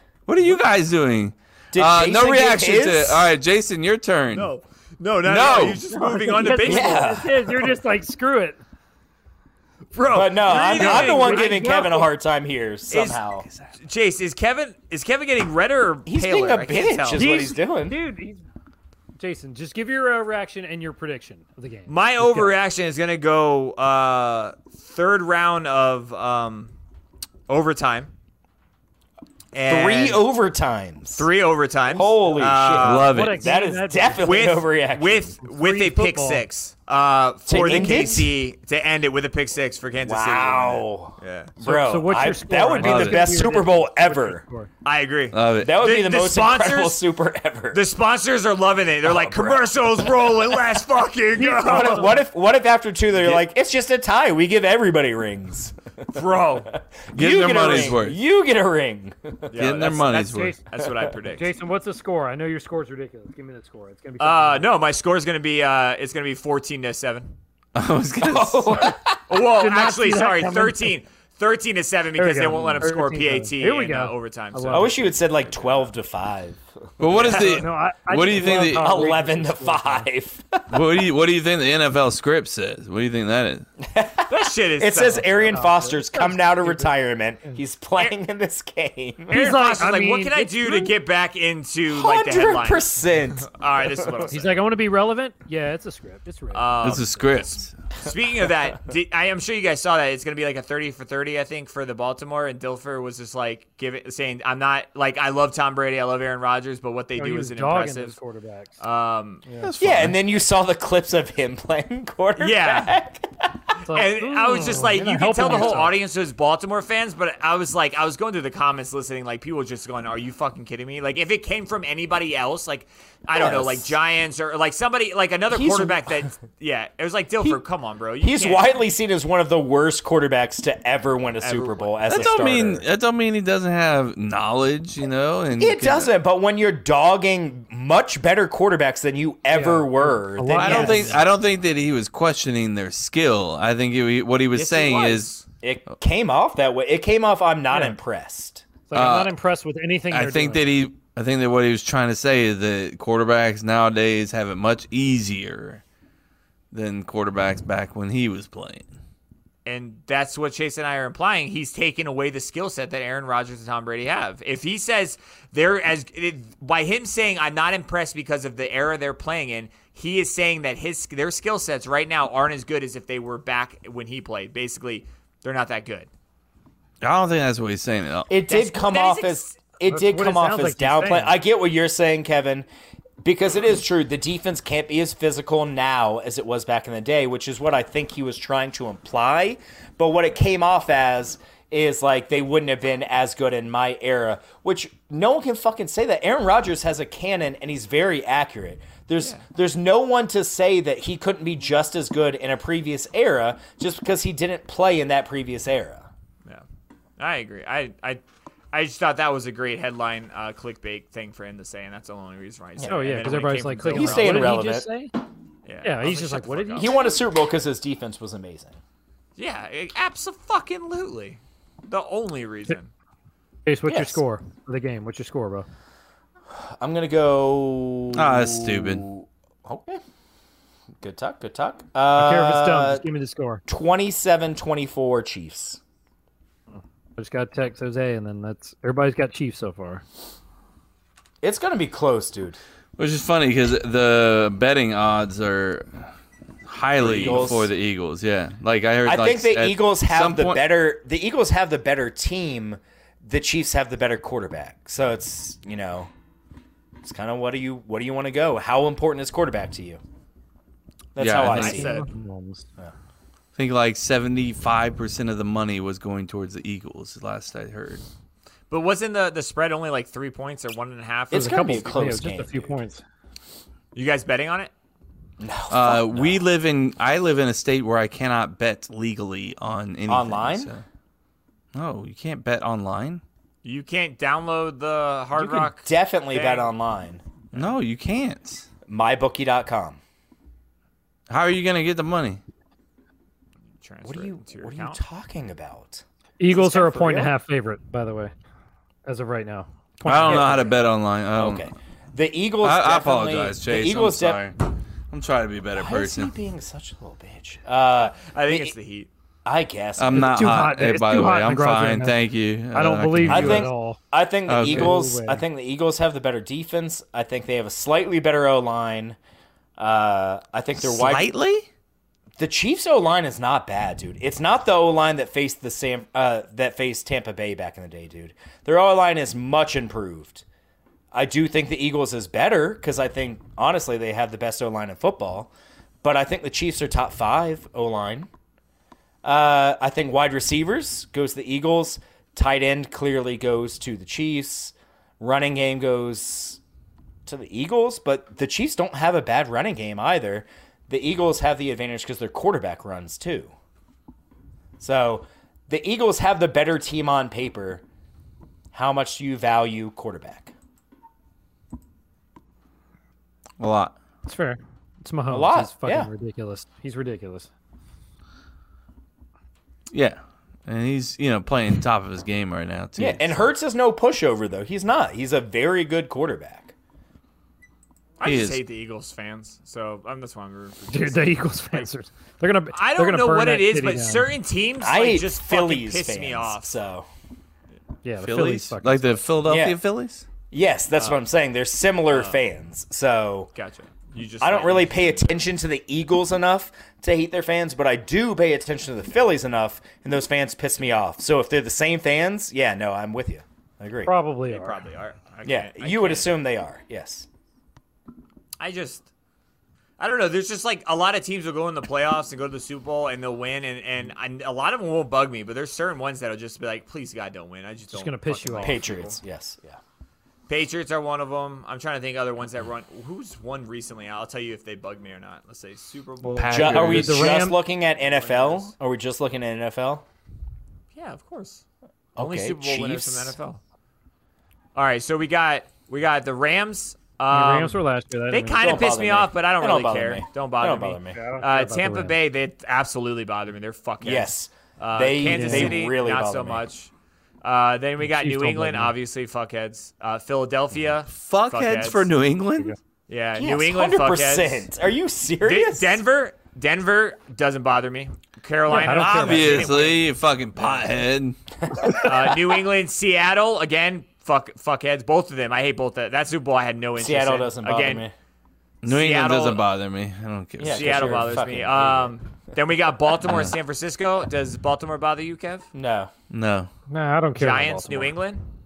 What are you guys doing? Did Uh, no Jason get reaction to his? it. All right, Jason, your turn. no, no, no, No. no. You're just moving on to That's- baseball, Yeah. that's it. You're just like screw it. bro. But no, I'm, you're I'm the doing one great. giving Kevin a hard time here somehow. Chase, is Kevin is Kevin getting redder or He's paler? being a I can't bitch tell. is what he's doing. dude. He's Jason. Just give your uh, reaction and your prediction of the game. My overreaction is gonna go uh, third round of um, overtime. And Three overtimes. three overtimes. Holy Uh, shit. Love what it. a game That is that'd be. definitely with an overreaction. with with Free a pick football. six uh, for the end it? KC to end it with a pick six for Kansas wow. City. Yeah, Bro, so what's your I- score? that would be I the think best you're- Super Bowl ever. Score. I agree. Love it. That would The- be the, the most sponsors- incredible Super ever. the sponsors are loving it. They're like bro. commercials rolling. Let's fucking what, if, go, what if what if after two they're like it's just a tie? We give everybody rings. bro. Give you their get a money's ring. worth. You get a ring. Getting their that's- money's that's worth. Jason. That's what I predict. Jason, what's the score? I know your score's ridiculous. Give me the score. It's gonna be. Uh, no, my score is gonna be uh, it's gonna be fourteen to seven. I was gonna. say- Well, not actually, see that sorry, coming. 13, 13 to seven we because they go. won't let him score 13 to PAT seven. Here we in uh, go. overtime. I so- love I wish you had said like twelve to five, But what is the? No, I, I what do just you think love the- how ridiculous eleven to this score is. five. what do you? What do you think the NFL script says? What do you think that is? that shit is. It says so- Arian Foster's come now to retirement. He's playing in this game. Aaron He's like, Foster's I like, what mean, can I it's do to good. get back into like the Hundred headline? percent. All right, this is what I'm saying. He's like, I want to be relevant. Yeah, it's a script. It's real. Uh, Uh, It's a script. Speaking of that, did, I am sure you guys saw that it's going to be like a thirty for thirty, I think, for the Baltimore. And Dilfer was just like giving, saying, "I'm not like I love Tom Brady, I love Aaron Rodgers, but what they Oh, he do was isn't dogging those impressive." quarterbacks. Um, Yeah, and then you saw the clips of him playing quarterback. yeah, It's like, and I was just "Ooh, like, you're you not can tell helping the whole yourself." audience was Baltimore fans, but I was like, I was going through the comments listening, like people just going, "Are you fucking kidding me?" Like if it came from anybody else, like I don't know, Yes. like Giants or like somebody, like another He's- quarterback that, yeah, it was like Dilfer, come on, bro, you He's can't- widely seen as one of the worst quarterbacks to ever win a Super win. Bowl as That a don't starter. mean that don't mean he doesn't have knowledge, you know. And It doesn't, but when you're dogging much better quarterbacks than you ever Yeah. were, A then lot- I don't yes. think I don't think that he was questioning their skill. I think he, what he was Yes, he saying was. is, it came off that way. It came off. I'm not Yeah. impressed. It's like, Uh, I'm not impressed with anything. I they're think doing. that he, I think that what he was trying to say is that quarterbacks nowadays have it much easier than quarterbacks back when he was playing. And that's what Chase and I are implying. He's taking away the skill set that Aaron Rodgers and Tom Brady have. If he says they're as it, by him saying I'm not impressed because of the era they're playing in, he is saying that his their skill sets right now aren't as good as if they were back when he played. Basically, they're not that good. I don't think that's what he's saying at all. It That's- did come that is off ex- as it That's did what come it off sounds as like he's downplay. saying. I get what you're saying, Kevin, because it is true. The defense can't be as physical now as it was back in the day, which is what I think he was trying to imply. But what it came off as is like they wouldn't have been as good in my era, which no one can fucking say that. Aaron Rodgers has a cannon and he's very accurate. There's there's no one to say that he couldn't be just as good in a previous era just because he didn't play in that previous era. Yeah, I agree. I I I just thought that was a great headline uh, clickbait thing for him to say, and that's the only reason why he said it. Oh And then yeah, when because it everybody's came like, from clicking Bill He's staying Russell- around. What did he just say? yeah, I was he's just "Shut like, the what did fuck he- He up." won a Super Bowl because his defense was amazing. Yeah, it- absolutely. The only reason. Chase, what's your Yes. score for the game? What's your score, bro? I'm gonna go. Ah, that's stupid. Okay. Good talk. Good talk. Uh, I care if it's dumb. Just give me the score. 27-24 Chiefs. I just got to text Jose, and then that's everybody's got Chiefs so far. It's gonna be close, dude. Which is funny because the betting odds are highly Eagles. for the Eagles. Yeah, like I heard. I like, think the at Eagles some have the point- better. The Eagles have the better team. The Chiefs have the better quarterback. So it's you know, it's kind of what do you what do you want to go? How important is quarterback to you? That's Yeah, how I I, think see. so. it. Said. Mahomes. I think like seventy-five percent of the money was going towards the Eagles. Last I heard. But wasn't the, the spread only like three points or one and a half? It's Or- There's gonna be couple- a close yeah, just game, a few dude. points. you guys betting on it? Uh, We live in. I live in a state where I cannot bet legally on anything. Online? so- No, you can't bet online. You can't download the Hard You can Rock. definitely bet thing. online. No, you can't. Mybookie.com. How are you gonna get the money? transfer What are it you into your What are you account. talking about? Eagles guy are a for point and real? a half favorite, by the way, as of right now. I don't Yeah. know how to bet online. I don't- Okay, the Eagles. Um, I, I definitely- apologize, the Chase. I'm Eagles def- sorry. I'm trying to be a better Why is he person. being such a little bitch? Uh, I think it's the Heat. I guess I'm not too hot. hot. Hey, It's by too the hot way, in the I'm garage right fine. now. Thank you. I don't Uh, believe you I I can- at all. I think the Okay. Eagles. No way. I think the Eagles have the better defense. I think they have a slightly better O line. Uh, I think their wide. Slightly. The Chiefs O line is not bad, dude. It's not the O line that faced the Sam uh, that faced Tampa Bay back in the day, dude. Their O line is much improved. I do think the Eagles is better because I think honestly they have the best O line in football, but I think the Chiefs are top five O line. Uh, I think wide receivers goes to the Eagles. Tight end clearly goes to the Chiefs. Running game goes to the Eagles, but the Chiefs don't have a bad running game either. The Eagles have the advantage because their quarterback runs too. So the Eagles have the better team on paper. How much do you value quarterback? A lot. It's fair. It's Mahomes. lot, He's fucking yeah. ridiculous. He's ridiculous. Yeah. And he's, you know, playing top of his game right now, too. Yeah, and Hertz is no pushover though. He's not. He's a very good quarterback. I He just is. hate the Eagles fans, so I'm that's why I'm rooting for. Dude, Jason. the Eagles fans are. They're gonna. I they're don't gonna know burn what that it is, city but down. certain teams I like, hate just Phillies fucking piss fans. me off. So Yeah, the Phillies. Phillies? fucking like suck. the Philadelphia Yeah. Phillies? yes, that's Uh, what I'm saying. They're similar fans. So Gotcha. You just I don't like- really pay attention to the Eagles enough to hate their fans, but I do pay attention to the Phillies enough, and those fans piss me off. So if they're the same fans, yeah, no, I'm with you. I agree. probably. are. probably are. I yeah, can't- I you would can't- assume they are. Yes. I just I don't know. There's just like a lot of teams will go in the playoffs and go to the Super Bowl and they'll win and and, and a lot of them won't bug me, but there's certain ones that'll just be like, please God, don't win. I just don't. gonna piss fucking you like off. Patriots. Yes. Yeah. Patriots are one of them. I'm trying to think other ones that run. Who's won recently? I'll tell you if they bug me or not. Let's say Super Bowl. Ju- are we Packers. The just Ram- looking at NFL? Are we just looking at NFL? yeah, of course. Only Okay, Super Bowl winners Chiefs. from NFL. All right, so we got we got the Rams. Um, The Rams were last year. that they didn't kind really- of pissed bother me, me. off, but I don't They don't really bother care. me. Don't They bother don't me. bother me. Yeah, I don't care Uh, about the Tampa Rams. Bay, they absolutely bother me. They're fucking Yes. Uh, they Kansas they City, really not bother so me. much. Uh, then we got Chiefs New don't England, bother me. obviously fuckheads. Uh, Philadelphia, Fuckheads for New England? yeah, Yes, New England fuckheads. 100%. Are you De- serious? Denver, Denver doesn't bother me. Carolina, I don't care about Obviously, you fucking pothead. uh, New England, Seattle again. Fuck, fuckheads. Both of them. I hate both. Of, that Super Bowl, I had no interest. Seattle in. doesn't bother again, me. New England Seattle- doesn't bother me. I don't care. Yeah. Seattle you're a bothers me. fucking Um, Then we got Baltimore and San Francisco. Does Baltimore bother you, Kev? No, No. Nah, I don't care. about Giants, New Baltimore. England.